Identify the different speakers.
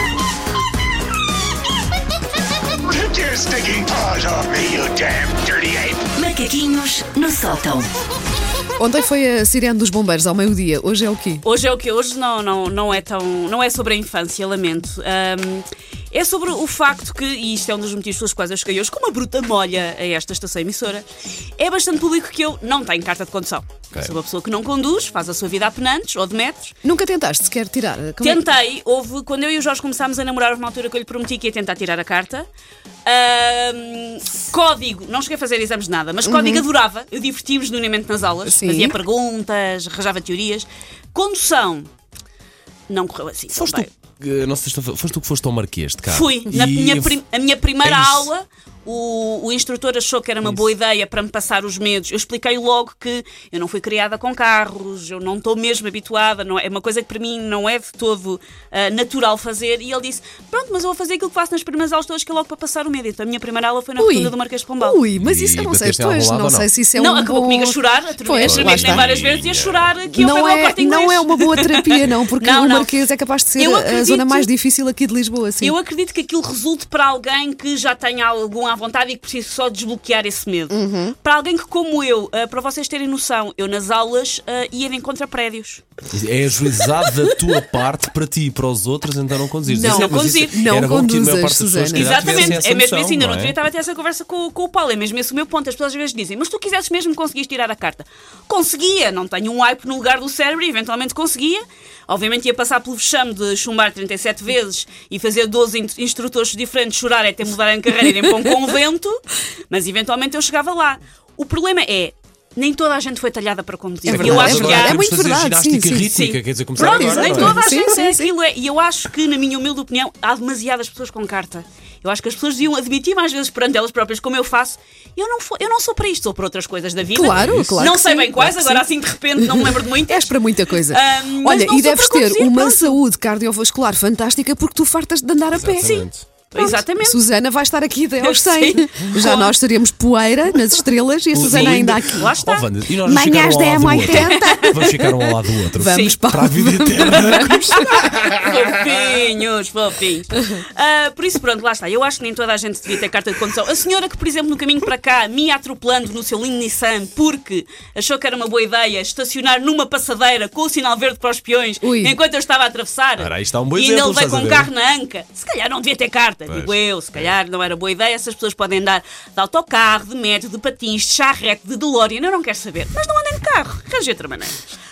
Speaker 1: stinking paws off me, you damn dirty ape!
Speaker 2: Macaquinhos no sótão.
Speaker 3: Ontem foi a sirene dos bombeiros ao meio-dia, hoje é o quê?
Speaker 4: Hoje é o que hoje não não não é tão não é sobre a infância, lamento. Ahm, é sobre o facto que, e isto é um dos motivos pelos quais eu cheguei hoje, com uma bruta molha a esta estação emissora, é bastante público que eu não tenho carta de condução. Sou uma pessoa que não conduz, faz a sua vida a penantes ou de metros.
Speaker 3: Nunca tentaste sequer tirar? Como é que-
Speaker 4: Tentei, houve, quando eu e o Jorge começámos a namorar, houve uma altura que eu lhe prometi que ia tentar tirar a carta. Ahm, código, não cheguei a fazer exames de nada, mas código adorava, eu diverti-me genuinamente nas aulas,
Speaker 3: Uhum. Sim.
Speaker 4: fazia perguntas, arranjava teorias. Condução, não correu assim. tão
Speaker 5: Foste
Speaker 4: bem.
Speaker 5: tu, eh, não sei se foste tu que foste ao Marquês de cá.
Speaker 4: Fui. Na minha, prim- a minha primeira
Speaker 5: Tá. É isso. É
Speaker 4: aula, o, o instrutor achou que era uma boa ideia para me passar os medos. Eu expliquei logo que eu não fui criada com carros, eu não estou mesmo habituada, não é é uma coisa que para mim não é de todo ah, natural fazer. E ele disse: Pronto, mas eu vou fazer aquilo que façto nas primeiras aulas todas, que é logo para passar o medo. Então a minha primeira aula foi na rotunda do Marquês de Pombal.
Speaker 3: Ui, mas isso eu
Speaker 5: E
Speaker 3: não sei,
Speaker 5: bateste em algum
Speaker 3: pois,
Speaker 5: lado
Speaker 3: não
Speaker 5: ou não?
Speaker 3: sei se isso é
Speaker 4: não,
Speaker 3: um
Speaker 4: acabou
Speaker 3: bom...
Speaker 4: comigo a chorar, a tro-
Speaker 3: Pois,
Speaker 4: a
Speaker 3: lá
Speaker 4: tremei
Speaker 3: está.
Speaker 4: várias vezes e a chorar que eu
Speaker 3: Não
Speaker 4: pego ao
Speaker 3: é,
Speaker 4: corte inglês.
Speaker 3: não é uma boa terapia, não, porque
Speaker 4: Não,
Speaker 3: o
Speaker 4: não.
Speaker 3: Marquês é capaz de ser
Speaker 4: Eu
Speaker 3: a- a zona
Speaker 4: acredito-
Speaker 3: mais difícil aqui de Lisboa, sim. É
Speaker 4: Eu acredito que aquilo resulte para alguém que já tenha algum à vontade e que precise só desbloquear esse medo. Para alguém que, como eu, ah, para vocês terem noção, eu nas aulas ah, ia em contra prédios.
Speaker 5: É ajuizado da tua parte para ti e para os outros, então não conduzires.
Speaker 3: Não,
Speaker 5: Isso é- mas
Speaker 4: conduzir.
Speaker 5: isso
Speaker 3: Não
Speaker 5: era bom que a maior
Speaker 3: conduzas,
Speaker 5: parte das pessoas, se
Speaker 3: Susana.
Speaker 5: calhar, tivessem
Speaker 4: Exatamente,
Speaker 5: essa
Speaker 4: é mesmo
Speaker 5: noção,
Speaker 4: assim. Ainda no
Speaker 5: não
Speaker 4: outro dia
Speaker 5: é?
Speaker 4: estava a ter essa conversa com, com o Paulo, é mesmo esse o meu ponto. As pessoas às vezes dizem, mas tu quisesses mesmo conseguir tirar a carta. Conseguia, não tenho um hype no lugar do cérebro, eventualmente conseguia. Obviamente ia passar pelo vexame de chumbar 37 vezes e fazer 12 in- instrutores diferentes chorar até mudarem de carreira e irem para um convento, mas eventualmente eu chegava lá. O problema é, nem toda a gente foi talhada para conduzir.
Speaker 3: É verdade,
Speaker 4: eu acho
Speaker 3: é
Speaker 4: que
Speaker 3: verdade.
Speaker 4: há-
Speaker 3: É muito
Speaker 5: Vamos fazer
Speaker 3: verdade,
Speaker 5: ginástica
Speaker 3: sim, sim,
Speaker 5: rítmica,
Speaker 4: sim.
Speaker 5: quer dizer, começar
Speaker 4: Pronto,
Speaker 5: agora,
Speaker 4: nem
Speaker 5: não é?
Speaker 4: toda a
Speaker 3: Sim,
Speaker 4: gente
Speaker 3: sim,
Speaker 4: é
Speaker 3: sim.
Speaker 4: aquilo. É. E eu acho que, na minha humilde opinião, há demasiadas pessoas com carta. Eu acho que as pessoas deviam admitir mais vezes perante elas próprias, como eu faço. Eu não, fo- eu não sou para isto, sou para outras coisas da vida.
Speaker 3: Claro, claro
Speaker 4: Não
Speaker 3: que
Speaker 4: sei
Speaker 3: sim,
Speaker 4: bem
Speaker 3: claro
Speaker 4: quais,
Speaker 3: que
Speaker 4: agora
Speaker 3: sim.
Speaker 4: assim de repente não me lembro de muitas.
Speaker 3: És para muita coisa.
Speaker 4: Ah, mas
Speaker 3: Olha,
Speaker 4: não
Speaker 3: e
Speaker 4: sou para
Speaker 3: deves ter
Speaker 4: conduzir,
Speaker 3: uma
Speaker 4: pronto.
Speaker 3: saúde cardiovascular fantástica porque tu fartas de andar a pé.
Speaker 5: Exatamente.
Speaker 3: Pronto.
Speaker 4: Exatamente.
Speaker 3: Susana vai estar aqui até
Speaker 4: Eu
Speaker 3: aos 100.
Speaker 4: sei.
Speaker 3: Já
Speaker 4: Como?
Speaker 3: nós estaríamos poeira nas estrelas e a Susana ainda aqui.
Speaker 4: Lá está.
Speaker 5: Oh, Wanda, e nós vamos
Speaker 3: Manhãs
Speaker 5: ficar um ao lado do
Speaker 3: 10h80.
Speaker 5: outro. Vamos ficar um ao lado do outro.
Speaker 3: Vamos,
Speaker 4: Sim.
Speaker 3: Paulo.
Speaker 5: Para a vida eterna.
Speaker 4: Fofinhos, fofinhos. Ah, por isso, pronto, lá está. Eu acho que nem toda a gente devia ter carta de condução. A senhora que, por exemplo, no caminho para cá, me ia atropelando no seu lindo Nissan porque achou que era uma boa ideia estacionar numa passadeira com o sinal verde para os peões
Speaker 3: Ui.
Speaker 4: enquanto eu estava a atravessar.
Speaker 5: Ora, aí está um bom
Speaker 4: e ainda
Speaker 5: exemplo,
Speaker 4: levei
Speaker 5: estás
Speaker 4: com
Speaker 5: a
Speaker 4: um
Speaker 5: ver?
Speaker 4: carro na anca. Se calhar não devia ter carta,
Speaker 5: Pois.
Speaker 4: digo eu. Se calhar não era boa ideia. Essas pessoas podem andar de autocarro, de metro, de patins, de charrete, de DeLorean. Eu não quero saber. Mas não andem de carro. Arranjei outra maneira.